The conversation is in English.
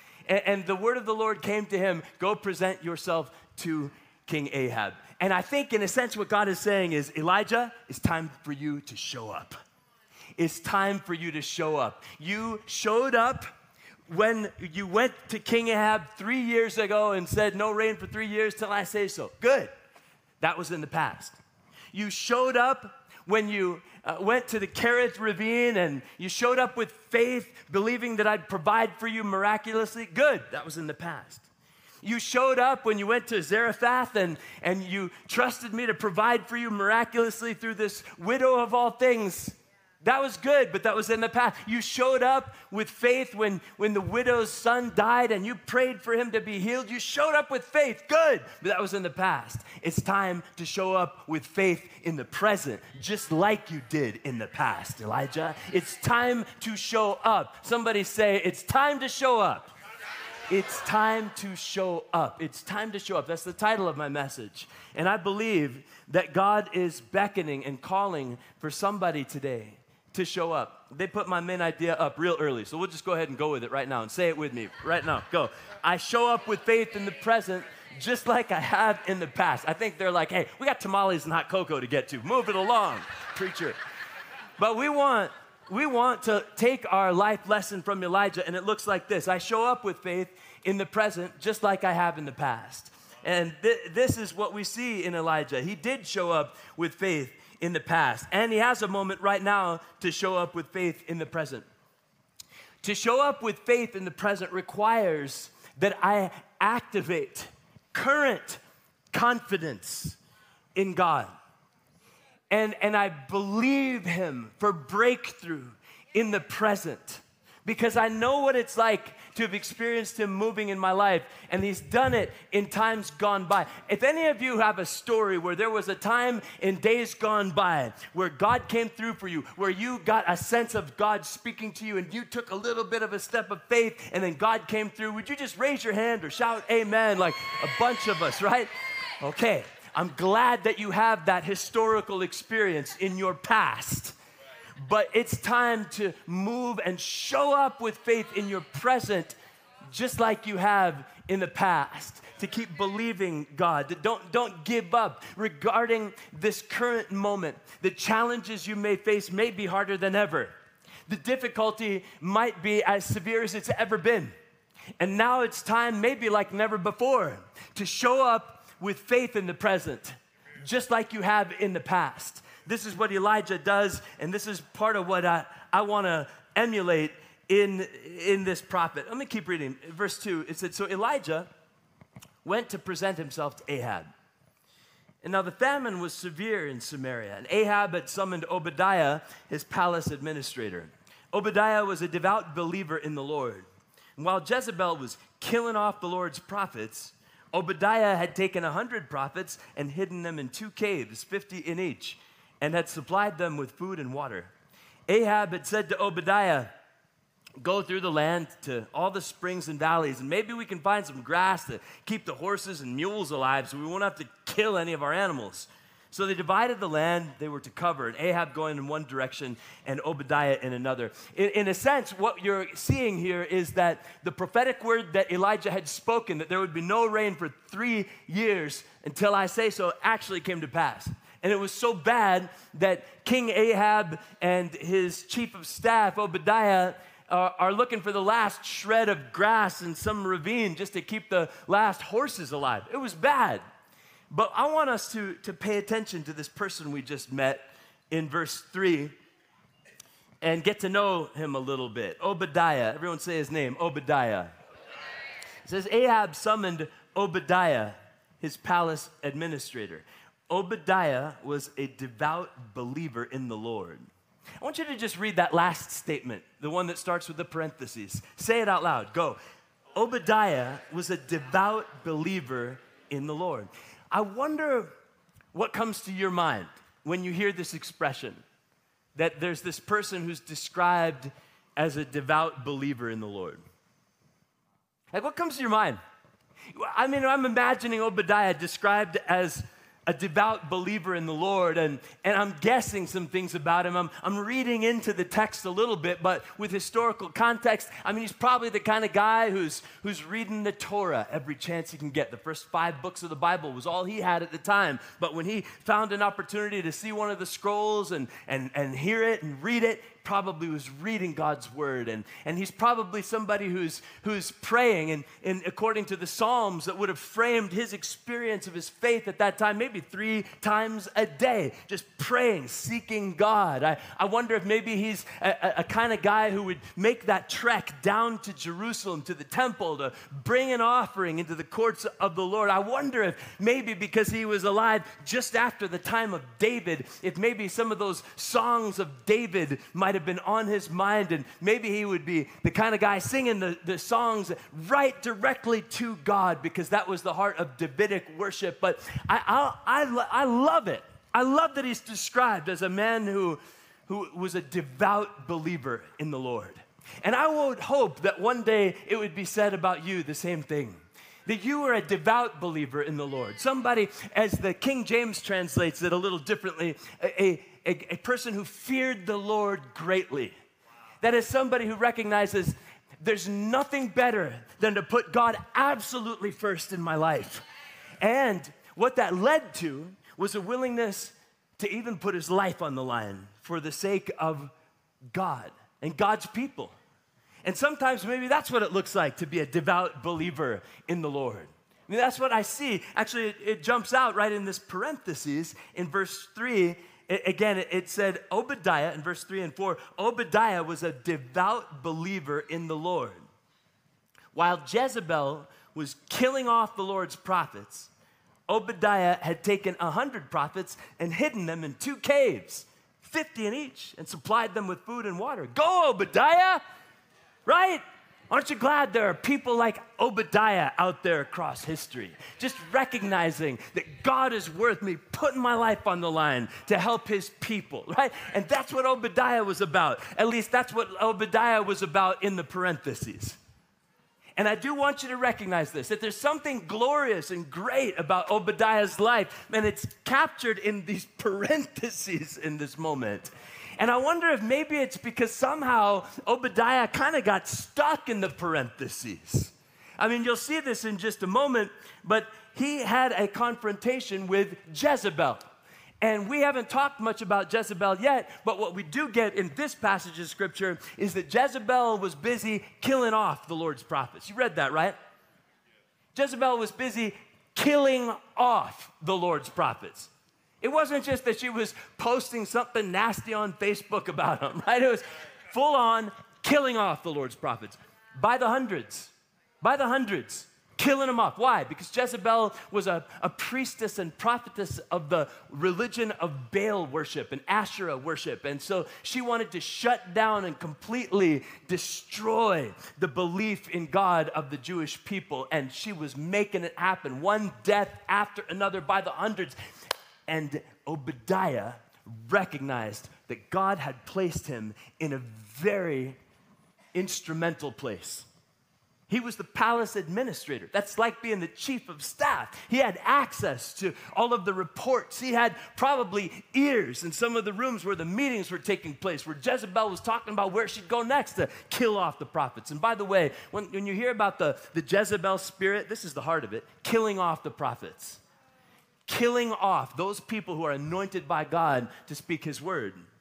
And, and the word of the Lord came to him go present yourself to King Ahab. And I think, in a sense, what God is saying is Elijah, it's time for you to show up. It's time for you to show up. You showed up when you went to King Ahab three years ago and said, No rain for three years till I say so. Good. That was in the past. You showed up when you uh, went to the Kerith Ravine and you showed up with faith, believing that I'd provide for you miraculously. Good. That was in the past. You showed up when you went to Zarephath and, and you trusted me to provide for you miraculously through this widow of all things. That was good, but that was in the past. You showed up with faith when, when the widow's son died and you prayed for him to be healed. You showed up with faith. Good, but that was in the past. It's time to show up with faith in the present, just like you did in the past, Elijah. It's time to show up. Somebody say, It's time to show up. It's time to show up. It's time to show up. That's the title of my message. And I believe that God is beckoning and calling for somebody today to show up. They put my main idea up real early, so we'll just go ahead and go with it right now and say it with me right now. Go. I show up with faith in the present just like I have in the past. I think they're like, hey, we got tamales and hot cocoa to get to. Move it along, preacher. But we want we want to take our life lesson from Elijah, and it looks like this I show up with faith in the present, just like I have in the past. And th- this is what we see in Elijah. He did show up with faith in the past. And he has a moment right now to show up with faith in the present. To show up with faith in the present requires that I activate current confidence in God. And, and I believe Him for breakthrough in the present because I know what it's like to have experienced Him moving in my life, and He's done it in times gone by. If any of you have a story where there was a time in days gone by where God came through for you, where you got a sense of God speaking to you, and you took a little bit of a step of faith, and then God came through, would you just raise your hand or shout amen like a bunch of us, right? Okay. I'm glad that you have that historical experience in your past but it's time to move and show up with faith in your present, just like you have in the past. To keep believing God. Don't, don't give up regarding this current moment. The challenges you may face may be harder than ever. The difficulty might be as severe as it's ever been. And now it's time, maybe like never before, to show up with faith in the present, just like you have in the past this is what Elijah does, and this is part of what I, I want to emulate in, in this prophet. Let me keep reading. Verse 2 it said, So Elijah went to present himself to Ahab. And now the famine was severe in Samaria, and Ahab had summoned Obadiah, his palace administrator. Obadiah was a devout believer in the Lord. And while Jezebel was killing off the Lord's prophets, Obadiah had taken a hundred prophets and hidden them in two caves, 50 in each and had supplied them with food and water. Ahab had said to Obadiah, Go through the land to all the springs and valleys, and maybe we can find some grass to keep the horses and mules alive so we won't have to kill any of our animals. So they divided the land they were to cover, and Ahab going in one direction and Obadiah in another. In, in, a sense, what you're seeing here is that the prophetic word that Elijah had spoken, that there would be no rain for three years until I say so, actually came to pass. And it was so bad that King Ahab and his chief of staff, Obadiah, are, are looking for the last shred of grass in some ravine just to keep the last horses alive. It was bad. But I want us to, to pay attention to this person we just met in verse 3 and get to know him a little bit. Obadiah. Everyone say his name Obadiah. It says Ahab summoned Obadiah, his palace administrator. Obadiah was a devout believer in the Lord. I want you to just read that last statement, the one that starts with the parentheses. Say it out loud. Go. Obadiah was a devout believer in the Lord. I wonder what comes to your mind when you hear this expression that there's this person who's described as a devout believer in the Lord. Like, what comes to your mind? I mean, I'm imagining Obadiah described as a devout believer in the Lord, and, and I'm guessing some things about him. I'm, I'm reading into the text a little bit, but with historical context, I mean, he's probably the kind of guy who's, who's reading the Torah every chance he can get. The first five books of the Bible was all he had at the time, but when he found an opportunity to see one of the scrolls and, and, and hear it and read it, probably was reading God's word, and, and he's probably somebody who's, who's praying, and, and according to the Psalms, that would have framed his experience of his faith at that time, maybe three times a day, just praying, seeking God. I, I wonder if maybe he's a, a, a kind of guy who would make that trek down to Jerusalem, to the temple, to bring an offering into the courts of the Lord. I wonder if maybe because he was alive just after the time of David, if maybe some of those songs of David might have been on his mind, and maybe he would be the kind of guy singing the, the songs right directly to God because that was the heart of Davidic worship. But I, I, I, I love it. I love that he's described as a man who, who was a devout believer in the Lord. And I would hope that one day it would be said about you the same thing that you are a devout believer in the Lord. Somebody, as the King James translates it a little differently, a, a, a person who feared the Lord greatly. That is somebody who recognizes there's nothing better than to put God absolutely first in my life. And what that led to was a willingness to even put his life on the line for the sake of God and God's people. And sometimes maybe that's what it looks like to be a devout believer in the Lord. I mean, that's what I see. Actually, it, it jumps out right in this parenthesis in verse 3 it, again, it said Obadiah in verse 3 and 4 Obadiah was a devout believer in the Lord. While Jezebel was killing off the Lord's prophets, Obadiah had taken a hundred prophets and hidden them in two caves, 50 in each, and supplied them with food and water. Go, Obadiah! Right? Aren't you glad there are people like Obadiah out there across history? Just recognizing that God is worth me putting my life on the line to help his people, right? And that's what Obadiah was about. At least that's what Obadiah was about in the parentheses. And I do want you to recognize this that there's something glorious and great about Obadiah's life, and it's captured in these parentheses in this moment. And I wonder if maybe it's because somehow Obadiah kind of got stuck in the parentheses. I mean, you'll see this in just a moment, but he had a confrontation with Jezebel. And we haven't talked much about Jezebel yet, but what we do get in this passage of scripture is that Jezebel was busy killing off the Lord's prophets. You read that, right? Jezebel was busy killing off the Lord's prophets. It wasn't just that she was posting something nasty on Facebook about them, right? It was full on killing off the Lord's prophets by the hundreds, by the hundreds, killing them off. Why? Because Jezebel was a, a priestess and prophetess of the religion of Baal worship and Asherah worship. And so she wanted to shut down and completely destroy the belief in God of the Jewish people. And she was making it happen, one death after another by the hundreds. And Obadiah recognized that God had placed him in a very instrumental place. He was the palace administrator. That's like being the chief of staff. He had access to all of the reports. He had probably ears in some of the rooms where the meetings were taking place, where Jezebel was talking about where she'd go next to kill off the prophets. And by the way, when, when you hear about the, the Jezebel spirit, this is the heart of it killing off the prophets killing off those people who are anointed by God to speak His word.